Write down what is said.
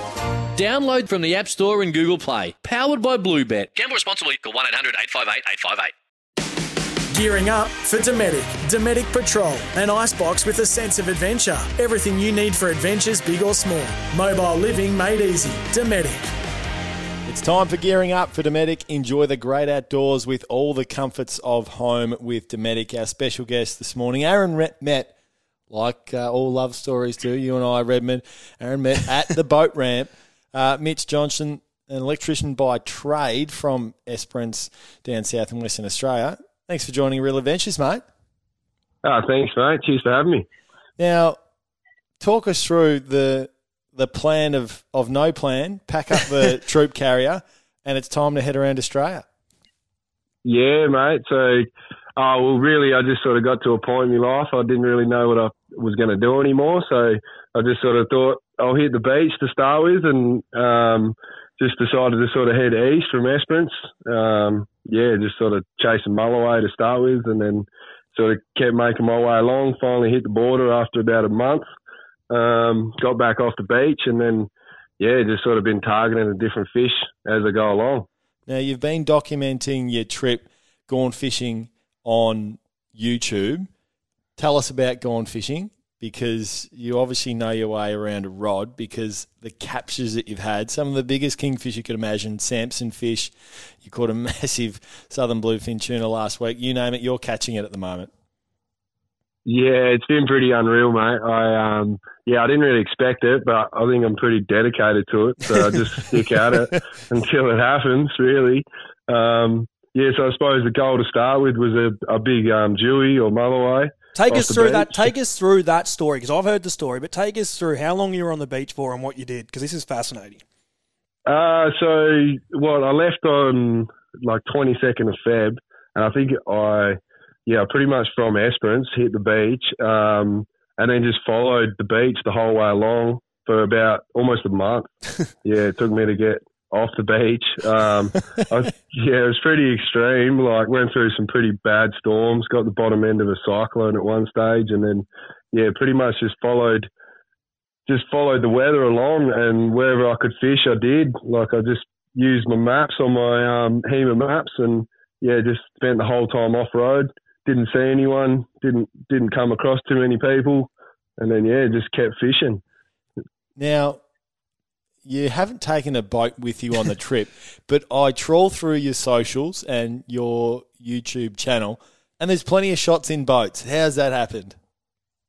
Download from the App Store and Google Play. Powered by Bluebet. Gamble responsibly. Call 1 800 858 858. Gearing up for Dometic. Dometic Patrol, an icebox with a sense of adventure. Everything you need for adventures, big or small. Mobile living made easy. Dometic. It's time for gearing up for Dometic. Enjoy the great outdoors with all the comforts of home with Dometic. Our special guest this morning, Aaron met, like uh, all love stories do, you and I, Redmond. Aaron met at the boat ramp. Uh, Mitch Johnson, an electrician by trade from Esperance down south in Western Australia. Thanks for joining Real Adventures, mate. Oh, thanks, mate. Cheers for having me. Now, talk us through the the plan of, of no plan, pack up the troop carrier, and it's time to head around Australia. Yeah, mate. So, oh, well, really, I just sort of got to a point in my life I didn't really know what I was going to do anymore. So I just sort of thought I'll hit the beach to start with and um, just decided to sort of head east from Esperance. Um, yeah, just sort of chasing Mulloway to start with, and then sort of kept making my way along. Finally hit the border after about a month. Um, got back off the beach, and then yeah, just sort of been targeting a different fish as I go along. Now you've been documenting your trip gone fishing on YouTube. Tell us about gone fishing because you obviously know your way around a rod because the captures that you've had, some of the biggest kingfish you could imagine, Samson fish, you caught a massive southern bluefin tuna last week, you name it, you're catching it at the moment. Yeah, it's been pretty unreal, mate. I um, yeah, I didn't really expect it, but I think I'm pretty dedicated to it. So I just stick at it until it happens. Really, um, yeah. So I suppose the goal to start with was a, a big um, jewie or Mulloway. Take us through beach. that. Take us through that story because I've heard the story, but take us through how long you were on the beach for and what you did because this is fascinating. Uh, so well, I left on like 22nd of Feb, and I think I, yeah, pretty much from Esperance hit the beach, um, and then just followed the beach the whole way along for about almost a month. yeah, it took me to get off the beach. Um, I, yeah, it was pretty extreme. Like went through some pretty bad storms. Got the bottom end of a cyclone at one stage, and then yeah, pretty much just followed, just followed the weather along, and wherever I could fish, I did. Like I just used my maps on my um, HEMA maps, and yeah, just spent the whole time off road. Didn't see anyone. Didn't didn't come across too many people, and then yeah, just kept fishing. Now, you haven't taken a boat with you on the trip, but I trawl through your socials and your YouTube channel, and there's plenty of shots in boats. How's that happened?